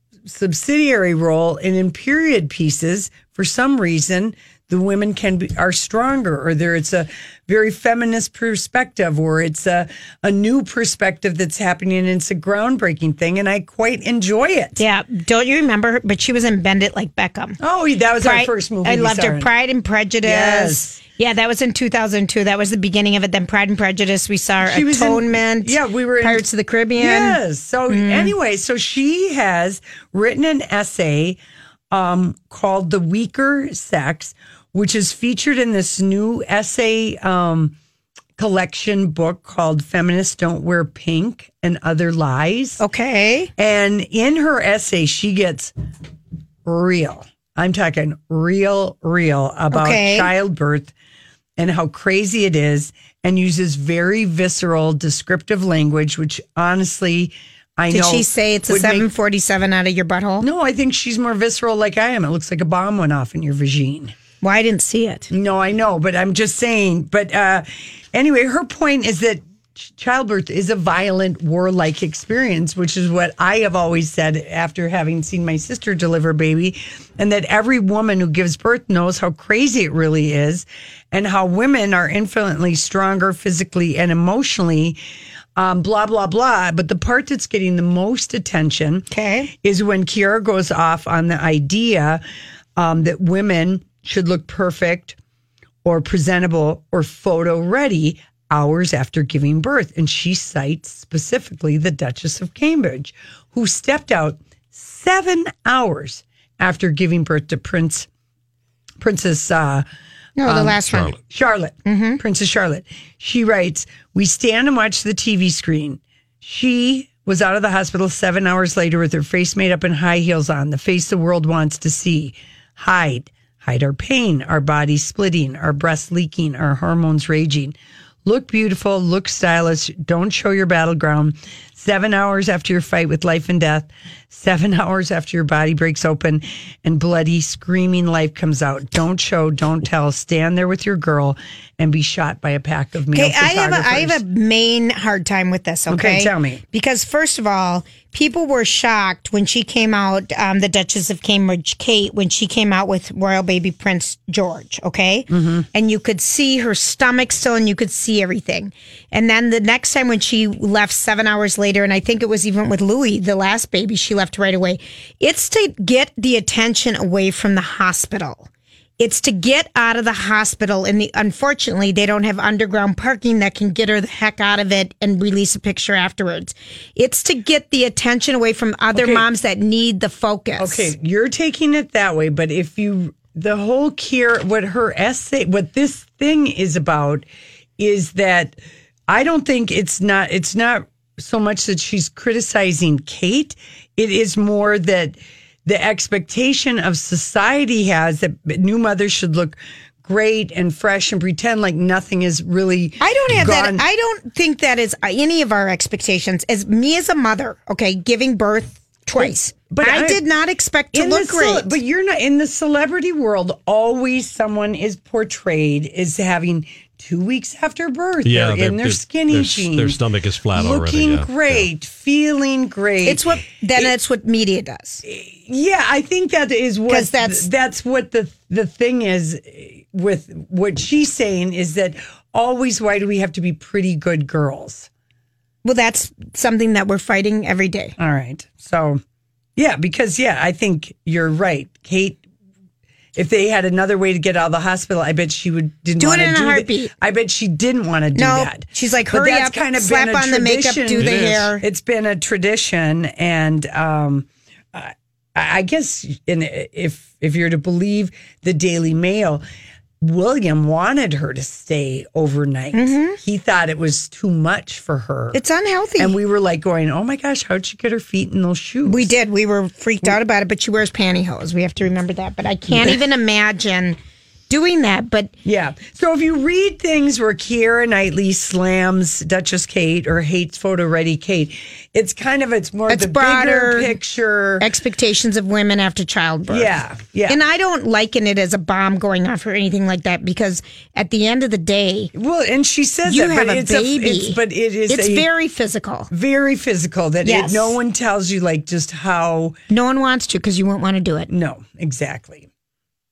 subsidiary role. And in period pieces, for some reason, the women can be, are stronger or there it's a very feminist perspective or it's a, a new perspective that's happening and it's a groundbreaking thing. And I quite enjoy it. Yeah, don't you remember? her? But she was in Bend It Like Beckham. Oh, that was our first movie. I we loved saw her. in. Pride and Prejudice. Yes. Yeah, that was in 2002. That was the beginning of it. Then Pride and Prejudice. We saw her She was in- Atonement. yeah, we were in- Pirates of the Caribbean. Yes. So anyway, so she has written an essay um, called The Weaker Sex, which is featured in this new essay um, collection book called Feminists Don't Wear Pink and Other Lies. Okay. And in her essay, she gets real. I'm talking real, real about Okay. childbirth and how crazy it is, and uses very visceral, descriptive language, which honestly, I Did know. she say it's a would make- 747 out of your butthole? No, I think she's more visceral like I am. It looks like a bomb went off in your vagine. Well, I didn't see it. No, I know, but I'm just saying. But uh, anyway, her point is that ch- childbirth is a violent, warlike experience, which is what I have always said after having seen my sister deliver a baby, and that every woman who gives birth knows how crazy it really is, and how women are infinitely stronger physically and emotionally um, blah blah blah. But the part that's getting the most attention is when Kiara goes off on the idea um, that women should look perfect or presentable or photo ready hours after giving birth, and she cites specifically the Duchess of Cambridge, who stepped out seven hours after giving birth to Prince Princess. Uh, No, Oh, the last one. Charlotte. Princess Charlotte. She writes, We stand and watch the TV screen. She was out of the hospital seven hours later with her face made up and high heels on, the face the world wants to see. Hide. Hide our pain, our bodies splitting, our breasts leaking, our hormones raging. Look beautiful, look stylish, don't show your battleground. Seven hours after your fight with life and death, seven hours after your body breaks open and bloody, screaming life comes out. Don't show, don't tell. Stand there with your girl and be shot by a pack of male Okay, I have a, I have a photographers. main hard time with this. Okay? Okay, tell me. Because first of all, people were shocked when she came out, um, the Duchess of Cambridge, Kate, when she came out with royal baby Prince George. Okay, Mm-hmm. and you could see her stomach still, and you could see everything. And then the next time when she left seven hours later, and I think it was even with Louis, the last baby, she left right away. It's to get the attention away from the hospital. It's to get out of the hospital, and the, unfortunately, they don't have underground parking that can get her the heck out of it and release a picture afterwards. It's to get the attention away from other Okay. moms that need the focus. Okay, you're taking it that way, but if you the whole Kier what her essay what this thing is about is that I don't think it's not it's not so much that she's criticizing Kate. It is more that the expectation of society has that new mothers should look great and fresh and pretend like nothing is really I don't have gone- that. I don't think that is any of our expectations. As me as a mother, okay, giving birth twice, but, I, did not expect to in the look cele- great. But you're not in the celebrity world. Always, someone is portrayed as having two weeks after birth. Yeah, they're, they're- in their they're- skinny their s- jeans. their stomach is flat already, looking yeah, great, feeling great. it's what then it's what media does. Yeah, I think that is what 'Cause that's- that's what the the thing is with what she's saying is that always why do we have to be pretty good girls? Well, that's something that we're fighting every day. All right. So, yeah, because yeah, I think you're right. Kate if they had another way to get out of the hospital, I bet she would didn't Do it wanna in a that. heartbeat. I bet she didn't want to do No, that. she's like, But "Hurry that's up, slap been a on the makeup, do tradition. the It is. hair." It's been a tradition, and um, I, I guess, in, if if you're to believe the Daily Mail, William wanted her to stay overnight. He thought it was too much for her. Mm-hmm. It's unhealthy. and we were like going, "Oh my gosh, how'd she get her feet in those shoes?" We did. We were freaked out about it, but she wears pantyhose. We have to remember that. But I can't even imagine doing that. But Yeah. So if you read things where Kiera Knightley slams Duchess Kate or hates photo ready Kate, it's kind of it's more It's the broader bigger picture. expectations of women after childbirth. Yeah, yeah. And I don't liken it as a bomb going off or anything like that because at the end of the day, well, and she says you that, have but a it's baby. it's, but it is It's a very physical. very physical that Yes. it, no one tells you like just how. No one wants to because you won't want to do it. No, exactly,